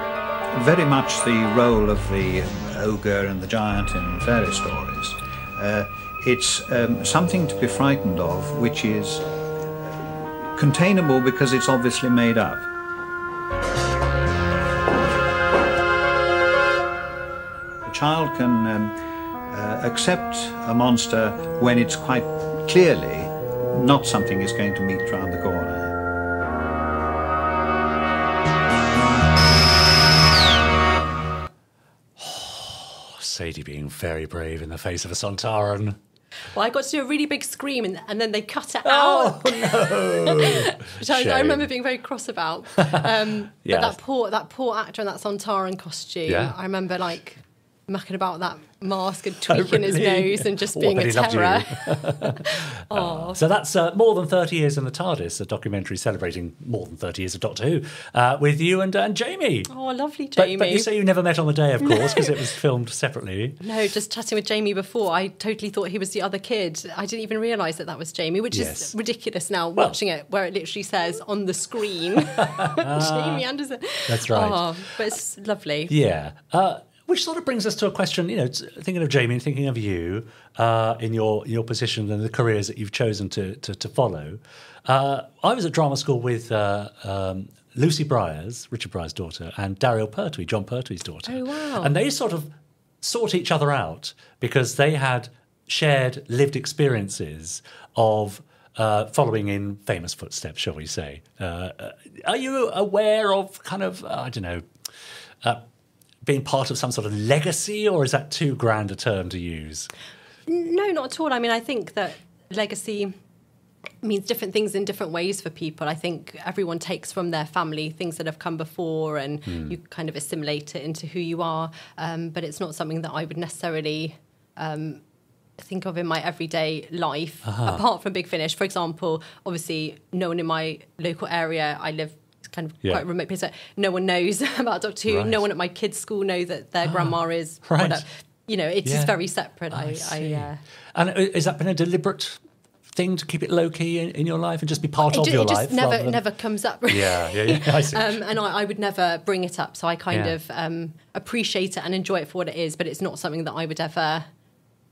very much the role of the ogre and the giant in fairy stories. Uh, it's um, something to be frightened of, which is containable because it's obviously made up. A child can um, uh, accept a monster when it's quite clearly not something is going to meet round the corner. Sadie being very brave in the face of a Sontaran. Well, I got to do a really big scream, and, and then they cut it Oh, out, which I, I remember being very cross about. Um, Yeah. But that poor that poor actor in that Sontaran costume, Yeah. I remember like mucking about that mask and tweaking his really? nose and just Oh, being a he loved you. terror. oh, So that's uh, more than 30 years in the TARDIS, a documentary celebrating more than 30 years of Doctor Who, uh, with you and, and Jamie. oh, lovely But, Jamie. but you say you never met on the day, of course, because it was filmed separately. No, just chatting with Jamie before, I totally thought he was the other kid. I didn't even realise that that was Jamie, which Yes. is ridiculous now Well- watching it, where it literally says on the screen, Jamie Anderson. That's right. Oh, but it's lovely. Yeah. Which sort of brings us to a question, you know, thinking of Jamie and thinking of you uh, in your in your position and the careers that you've chosen to to, to follow. Uh, I was at drama school with uh, um, Lucy Briers, Richard Briers' daughter, and Dariel Pertwee, Jon Pertwee's daughter. Oh, wow. And they sort of sought each other out because they had shared lived experiences of uh, following in famous footsteps, shall we say. Uh, uh, are you aware of kind of, uh, I don't know, uh, being part of some sort of legacy, or is that too grand a term to use? No, not at all. I mean, I think that legacy means different things in different ways for people. I think everyone takes from their family things that have come before, and Hmm. you kind of assimilate it into who you are. Um, but it's not something that I would necessarily. Um, think of in my everyday life Uh-huh. apart from big finish for example obviously no one in my local area i live kind of Yeah. quite remote place no one knows about doctor who Right. no one at my kids school know that their grandma is right. you know it's Yeah. just very separate i, I, see. uh, And has that been a deliberate thing to keep it low key in, in your life and just be part it, of ju- your it just life? never than- never comes up Yeah, yeah, yeah. I see. um, and I, I would never bring it up so i kind Yeah. of um, appreciate it and enjoy it for what it is but it's not something that i would ever